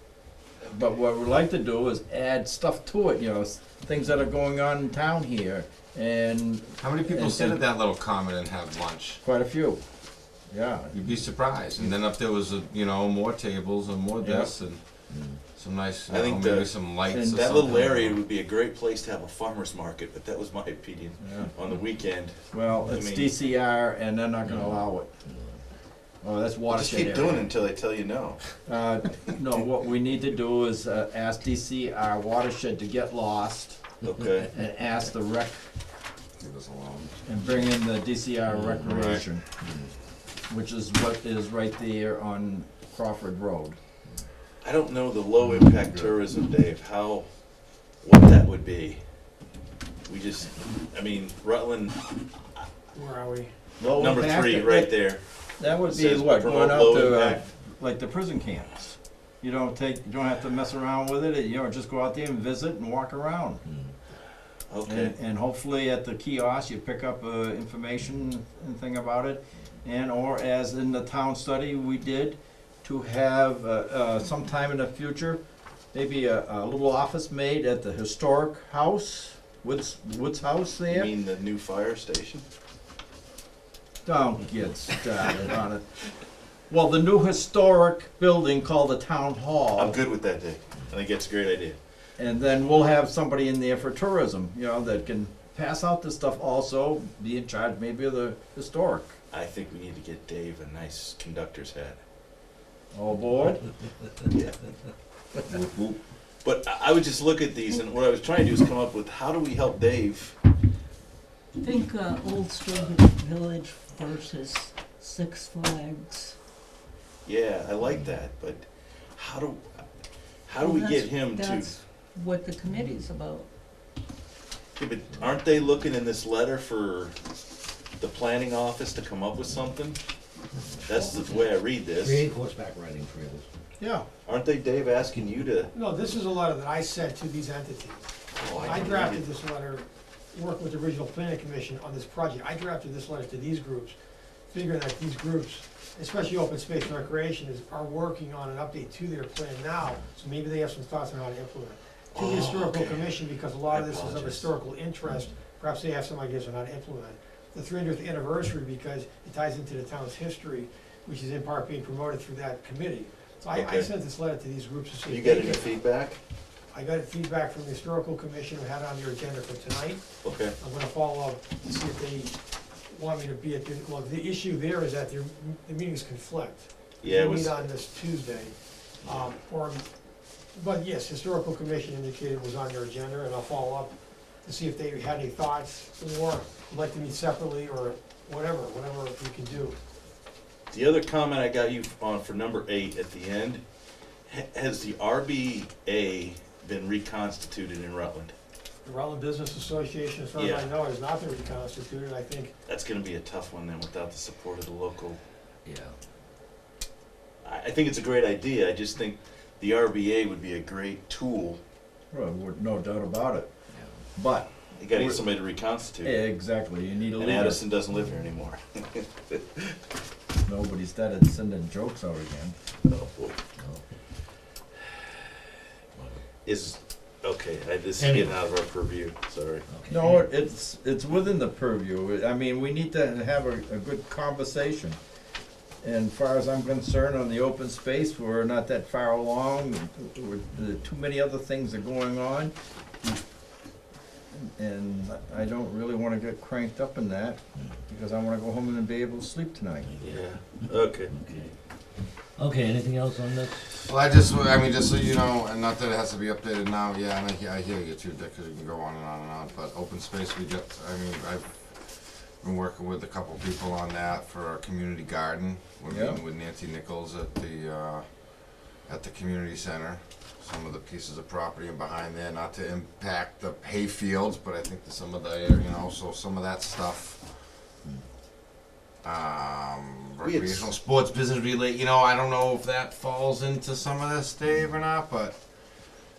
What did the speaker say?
But what we like to do is add stuff to it, you know, s- things that are going on in town here, and How many people And- sit and- at that little common and have lunch? quite a few. Yeah, You'd be surprised. And then if there was, a, you know, more tables and more Yeah. this and some nice, you I know, think maybe the- some lights or and something. That little area would be a great place to have a farmer's market, but that was my opinion. Yeah. On the weekend, well, I it's mean- Mm. DCR, and they're not gonna allow it. Oh, that's just watershed keep area. doing it until they tell you no. Uh, no, what we need to do is uh, ask DCR watershed to get lost, Okay. and ask the rec Leave us alone. and bring in the DCR recreation, which is what is right there on Crawford Road. I don't know the low impact tourism, Dave, how, what that would be. We just, I mean, Rutland, Where are we? Low number impact, three, that- right there. That would be Says what, promote going out low to, uh, impact. like the prison camps. You don't take, you don't have to mess around with it, you know, just go out there and visit and walk around. Okay, And, and hopefully at the kiosk, you pick up, uh, information and thing about it. And, or as in the town study we did, to have, uh, uh, sometime in the future, maybe a, a little office made at the historic house, Woods, Woods House you there. mean the new fire station? Don't get started on it. Well, the new historic building called the town hall. I'm good with that, Dave. I think it's a great idea. And then we'll have somebody in there for tourism, you know, that can pass out this stuff also, be in charge maybe of the historic. I think we need to get Dave a nice conductor's hat. All aboard? Yeah. But I I would just look at these, and what I was trying to do is come up with how do we help Dave? Think uh, Old Strongwood Village versus Six Flags. Yeah, I like that, but how do how do we Well, get that's- him to? That's what the committee's about. Yeah, but aren't they looking in this letter for the planning office to come up with something? That's the way I read this. Create horseback riding trails. Yeah. Aren't they, Dave, asking you to? No, this is a letter that I sent to these entities. oh, I can read drafted it. this letter, working with the original planning commission on this project, I drafted this letter to these groups, figuring that these groups, especially open space and recreation, is, are working on an update to their plan now, so maybe they have some thoughts on how to implement it. To Oh, the historical okay. commission, because a lot I of this is of apologize. historical interest, perhaps they have some ideas on how to implement it. The three hundredth anniversary, because it ties into the town's history, which is in part being promoted through that committee. So I, I Okay. sent this letter to these groups to see You if got they any could feedback? I got feedback from the historical commission who had it on their agenda for tonight. Okay. I'm gonna follow up to see if they want me to be at the, well, the issue there is that their, the meetings conflict. Yeah, it They was. meet on this Tuesday, um, or, but yes, historical commission indicated it was on their agenda, and I'll follow up to see if they had any thoughts, or would like to meet separately, or whatever, whatever we can do. The other comment I got you on for number eight at the end, ha- has the RBA been reconstituted in Rutland? The Rutland Business Association, as far as Yeah. I know, has not been reconstituted, I think That's gonna be a tough one then without the support of the local. Yeah. I, I think it's a great idea, I just think the RBA would be a great tool. Well, we're- no doubt about it. But, You gotta get somebody to reconstitute. it. exactly, you need a And leader. Addison doesn't live here anymore. Nobody started sending jokes out again. Oh, boy. Is, okay, I, this is getting out of our purview, sorry. Okay. No, it's, it's within the purview. I mean, we need to have a, a good conversation. And far as I'm concerned, on the open space, we're not that far along. We're- there are Too many other things are going on. And I don't really wanna get cranked up in that, because I wanna go home and be able to sleep tonight. Yeah, okay. Okay. Okay, anything else on this? Well, I just, I mean, just so you know, and not that it has to be updated now, yeah, and I, hear- I hear you too, Dick, 'cause you can go on and on and on, but open space, we get, I mean, I've been working with a couple people on that for our community garden, we're Yeah. meeting with Nancy Nichols at the, uh, at the community center, some of the pieces of property and behind there, not to impact the hay fields, but I think that some of the, you know, so some of that stuff. Um, We had s- recreational sports business relate, you know, I don't know if that falls into some of this, Dave, or not, but